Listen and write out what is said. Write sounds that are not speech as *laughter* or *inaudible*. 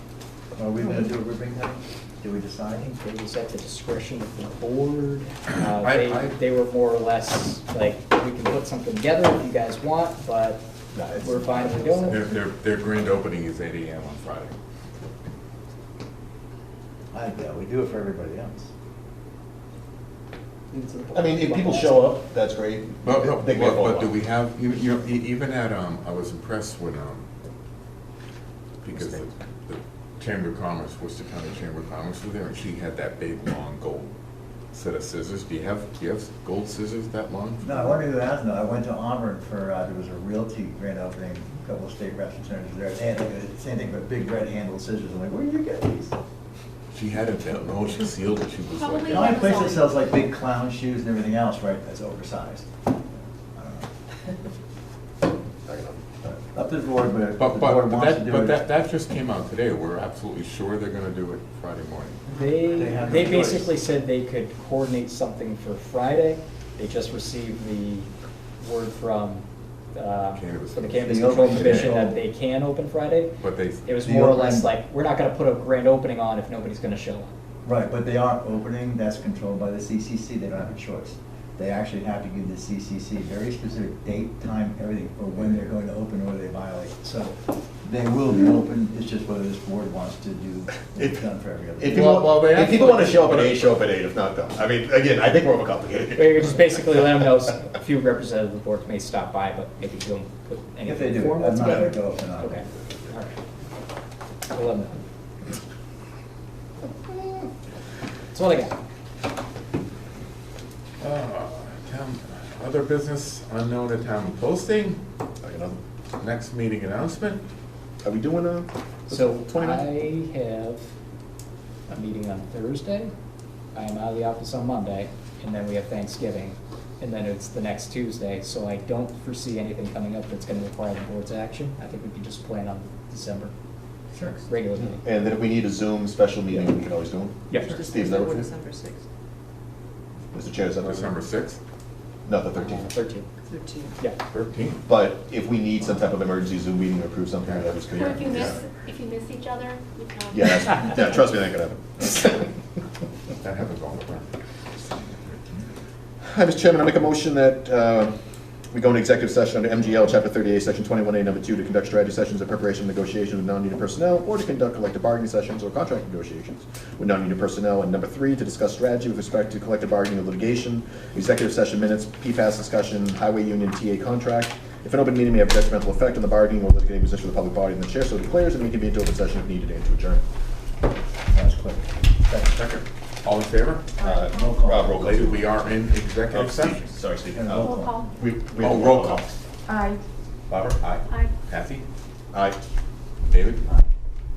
Are we gonna do a ribbon cutting? Did we decide? It was at the discretion of the board. Uh, I- They, I- they were more or less like, we can put something together if you guys want, but No, it's- we're fine with doing Their, it. their, their grand opening is eight AM on Friday. I, yeah, we do it for everybody else. I mean, if people show up, that's great. But, but, They can but- follow but do up. we have, you, you know, e- even at, um, I was impressed when, um, because the, the Chamber of Commerce, Worcester County Chamber of Commerce was there, and she had that big, long gold set of scissors. Do you have, do you have gold scissors that long? No, I wanted to ask, no, I went to Auburn for, uh, there was a realty grand opening, a couple of state representatives there, and they had the same thing, but big red handled scissors, I'm like, where do you get these? She had it, that- no, she sealed it, she was like. The only place that sells like big clown shoes and everything else, right, that's oversized. I don't know. But Up to the board, but if the But, but, board but wants to that, do but that, it. that just came out today, we're absolutely sure they're gonna do it Friday morning. They, They have no they choice. basically said they could coordinate something for Friday. They just received the word from, uh, Cannabis from the Control. Cannabis The Control opening Commission that control. they can open Friday. But they, It was The more or opening- less like, we're not gonna put a grand opening on if nobody's gonna show up. Right, but they are opening, that's controlled by the CCC, they don't have a choice. They actually have to give the CCC very specific date, time, everything, for when they're going to open or they violate. So they will be open, it's just whether this board wants to do, it's done for every If other. people, Well, well, they if people actually- wanna show up at eight, show up at eight, if not, don't. I mean, again, I think we're overcomplicated. But you just *laughs* basically let them know s- a few representatives of the board may stop by, but maybe don't put anything. If they do, formal I'm not gonna together. go if they're not. Okay, all right. We'll let them know. That's all I got. Uh, town- Other business unknown at town posting, next meeting announcement. Are we doing a? So 29? I have a meeting on Thursday. I am out of the office on Monday, and then we have Thanksgiving, and then it's the next Tuesday. So I don't foresee anything coming up that's gonna require the board's action. I think we can just plan on December, Sure. regular meeting. And then if we need a Zoom special meeting, we can always do one. Yeah. Steve, does that work for you? December sixth, Mr. Chair, is that? December sixth, Not the thirteenth. Thirteen, thirteen. yeah. thirteenth. But if we need some type of emergency Zoom meeting to approve something, that was. Or if you miss, if you miss each other, you can. Yeah, that's- yeah, trust me, that could happen. That happens all the time. Hi, Mr. Chairman, I make a motion that uh, we go into executive session under MGL, Chapter 38, Section 21A, Number 2, to conduct strategy sessions in preparation of negotiations with non-union personnel, or to conduct collective bargaining sessions or contract negotiations with non-union personnel, and number 3, to discuss strategy with respect to collective bargaining or litigation, executive session minutes, PFAS discussion, highway union TA contract. If an open meeting may have detrimental effect on the bargaining or litigating position of the public body, then the chair so declares, and we can be into open session if needed and to adjourn. That's quick. Second. All in favor? Uh, Roll call. Rob, roll call. Lady, we are in Oh, executive Steve, session. Sorry, Steve. And Uh, roll Roll call. We, we. Oh, roll call. Aye. Barbara? Aye. Aye. Kathy? Aye. David?